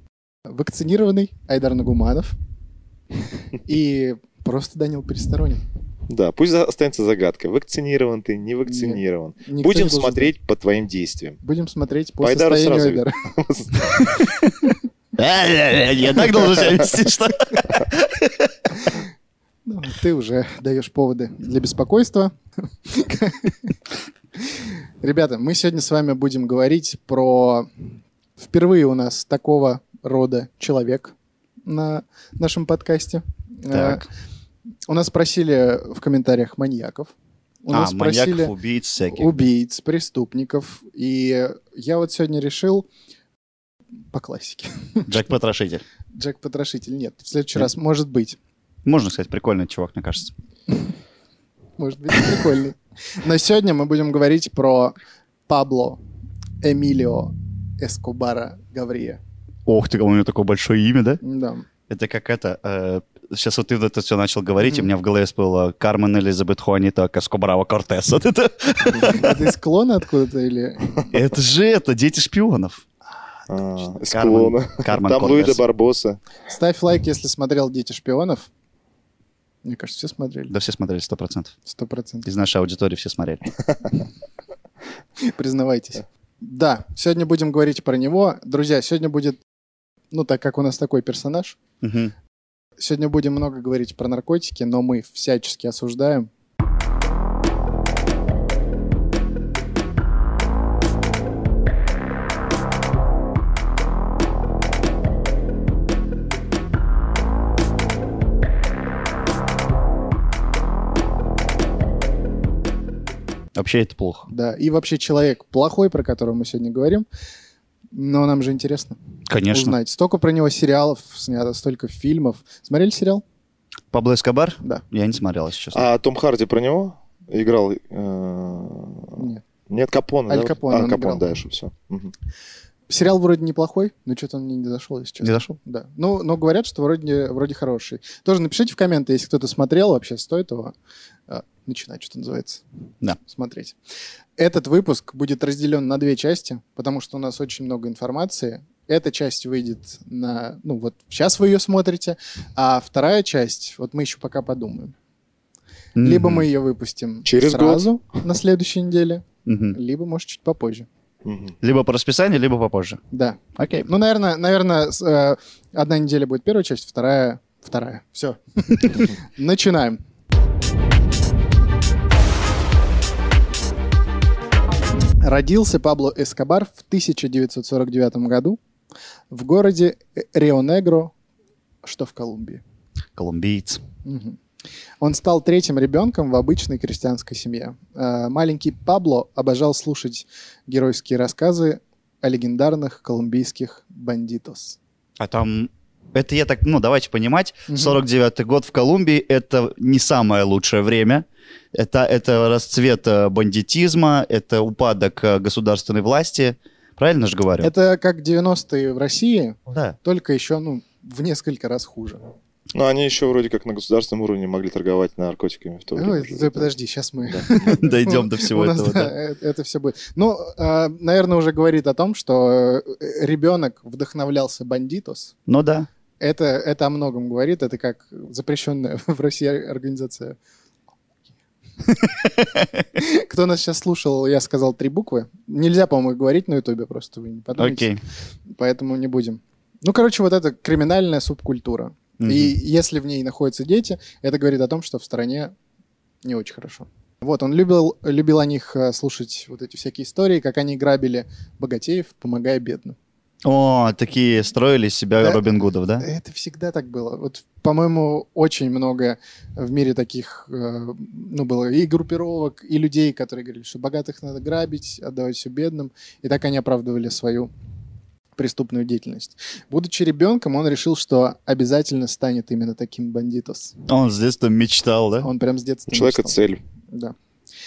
вакцинированный Айдар Нагуманов и просто Данил Пересторонин. Да, пусть за- останется загадка. Вакцинирован ты, не вакцинирован. Никто Будем не должен смотреть по твоим действиям. знать. Будем смотреть по По Айдару состоянию сразу Айдара. Я так должен себя вести, что... Ну, ты уже даешь поводы для беспокойства. Ребята, мы сегодня с вами будем говорить про впервые у нас такого рода человек на нашем подкасте. Так. Э, У нас спросили в комментариях маньяков. У нас А, спросили маньяков, убийц всяких. убийц, преступников. И я вот сегодня решил по классике. Джек Потрошитель. Джек-потрошитель. Нет, в следующий раз, может быть. Можно, кстати, прикольный чувак, мне кажется. Может быть, прикольный. Но сегодня мы будем говорить про Пабло Эмилио Эскобара Гаврия. Ох ты, у него такое большое имя, да? Да. Это как это... э, Сейчас вот ты вот это все начал говорить, и у Мгм. меня в голове всплыло Кармен Элизабет Хуанита Каскобрава Кортес. Вот это... Это из клона откуда-то или... Это же это, дети шпионов. А, Из Кармен- клона. Кармен Там Луида Кортес. Барбоса. Ставь лайк, если смотрел «Дети шпионов». Мне кажется, все смотрели. Да все смотрели, сто процентов. Сто процентов. Из нашей аудитории все смотрели. Признавайтесь. Да, сегодня будем говорить про него. Друзья, сегодня будет... Ну, так как у нас такой персонаж, Мгм. Сегодня будем много говорить про наркотики, но мы их всячески осуждаем. Вообще это плохо. Да, и вообще человек плохой, про которого мы сегодня говорим. Но нам же интересно Конечно. узнать. Столько про него сериалов снято, столько фильмов. Смотрели сериал? Пабло Эскобар? Да. Я не смотрел, если честно. А Том Харди про него играл? э, Нет. Нет, Капона. Аль да? Капоне А, он играл. Капон, дальше все. Сериал вроде неплохой, но что-то он мне не зашел, если честно. Не зашел? Да. Ну, но говорят, что вроде, вроде хороший. Тоже напишите в комменты, если кто-то смотрел, вообще стоит его э, начинать, что называется. Да. Смотреть. Этот выпуск будет разделен на две части, потому что у нас очень много информации. Эта часть выйдет на... Ну, вот сейчас вы ее смотрите, а вторая часть, вот мы еще пока подумаем. Либо мы ее выпустим Через год. сразу на следующей неделе, Мгм. либо, может, чуть попозже. Либо по расписанию, либо попозже. Да. Окей. Ну, наверное, наверное, с- э, одна неделя будет первая часть, вторая, вторая. Все. Начинаем. Родился Пабло Эскобар в 1949 году в городе Рио-Негро, что в Колумбии. Колумбиец. Мгм. Он стал третьим ребенком в обычной крестьянской семье. Э, Маленький Пабло обожал слушать геройские рассказы о легендарных колумбийских бандитос. А там... Это я так, ну, давайте понимать, Мгм. 49-й год в Колумбии — это не самое лучшее время. Это, это расцвет э, бандитизма, это упадок э, государственной власти. Правильно же говорю? Это как 90-е в России, Да. только еще ну, в несколько раз хуже. Но Ну, они еще вроде как на государственном уровне могли торговать наркотиками в то время. Ой, уже, ты да. Ну, подожди, сейчас мы... Дойдем до всего у нас, этого, да, да. э- Это все будет. Ну, э, наверное, уже говорит о том, что э, ребенок вдохновлялся бандитос. Ну да. Это, это о многом говорит. Это как запрещенная в России организация. Кто нас сейчас слушал, я сказал три буквы. Нельзя, по-моему, их говорить на Ютубе, просто вы не подумайте. Окей. Поэтому не будем. Ну, короче, вот это криминальная субкультура. Мгм. И если в ней находятся дети, это говорит о том, что в стране не очень хорошо. Вот, он любил, любил о них э, слушать вот эти всякие истории, как они грабили богатеев, помогая бедным. О, такие строили из себя Да. Робин Гудов, да? Это всегда так было. Вот, по-моему, очень много в мире таких, э, ну, было и группировок, и людей, которые говорили, что богатых надо грабить, отдавать все бедным. И так они оправдывали свою преступную деятельность. Будучи ребенком, он решил, что обязательно станет именно таким бандитос. Он с детства мечтал, да? Он прям с детства У человека мечтал. цель. Да.